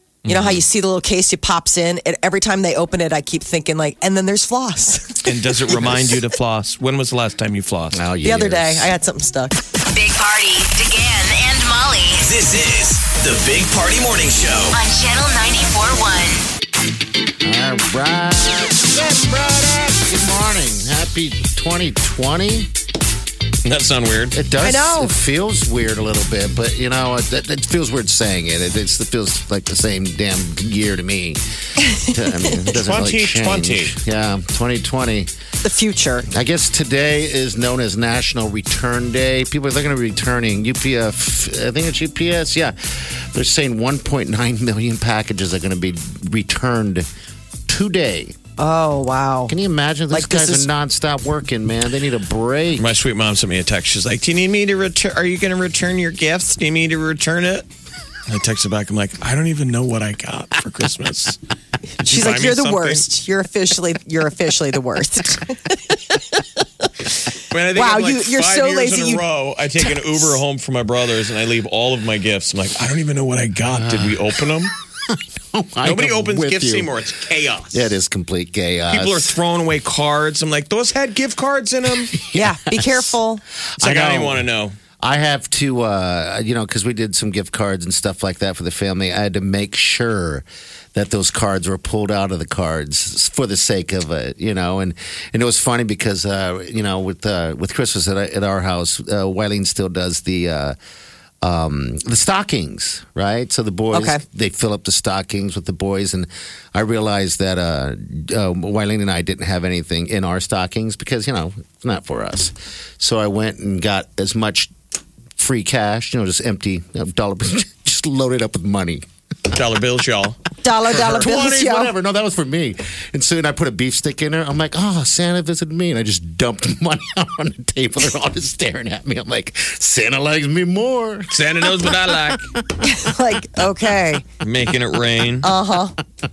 You know how you Mm-hmm. see the little case, it pops in, and every time they open it, I keep thinking like, and then there's floss. And does it remind you to floss? When was the last time you flossed? Oh, the other day, years. I had something stuck. Big Party, DeGan and Molly This is the Big Party Morning Show. on Channel 94.1. All right. Good morning. Happy 2020. Doesn't that sound weird? It does. I know. It feels weird a little bit, but you know, it, it, it feels weird saying it. It, it's, it feels like the same damn year to me. I mean, it doesn't really 2020. change. Yeah, 2020. The future. I guess today is known as National Return Day. People are going to be returning. UPF, I think it's UPS. Yeah. They're saying 1.9 million packages are going to be returned today. Oh, wow. Can you imagine? These Like, this guys is- are nonstop working, man. They need a break. My sweet mom sent me a text. She's like, "Do you need me to return? Are you going to return your gifts? Do you need me to return it?" I texted back. I'm like, "I don't even know what I got for Christmas." Did you She's buy like, me you're the something?" worst. You're officially, you're officially the worst. I mean, I think Wow, I'm like you- you're five so years lazy, In a you- row, I take an Uber home from my brother's and I leave all of my gifts. I'm like, I don't even know what I got. Did we open them? I Nobody am opens with gifts you. anymore. It's chaos. That is complete chaos. People are throwing away cards. I'm like, those had gift cards in them. yeah, be careful. It's like, I, don't know. even want to know. I have to, uh, you know, because we did some gift cards and stuff like that for the family. I had to make sure that those cards were pulled out of the cards for the sake of it, you know. And and it was funny because, uh, you know, with uh, with Christmas at, at our house, uh, Wileen still does the. Uh, um, the stockings, right? So the boys Okay. they fill up the stockings with the boys, and I realized that uh, uh, Wileen and I didn't have anything in our stockings because you know it's not for us. So I went and got as much free cash, you know, just empty you know, dollar, just loaded up with money. Dollar bills, y'all. Dollar, dollar bills, 20, yo. whatever. No, that was for me. And soon I put a beef stick in there. I'm like, oh, Santa visited me. And I just dumped money out on the table. They're all just staring at me. I'm like, Santa likes me more. Santa knows what I like. like, okay. Making it rain. Uh, Uh-huh.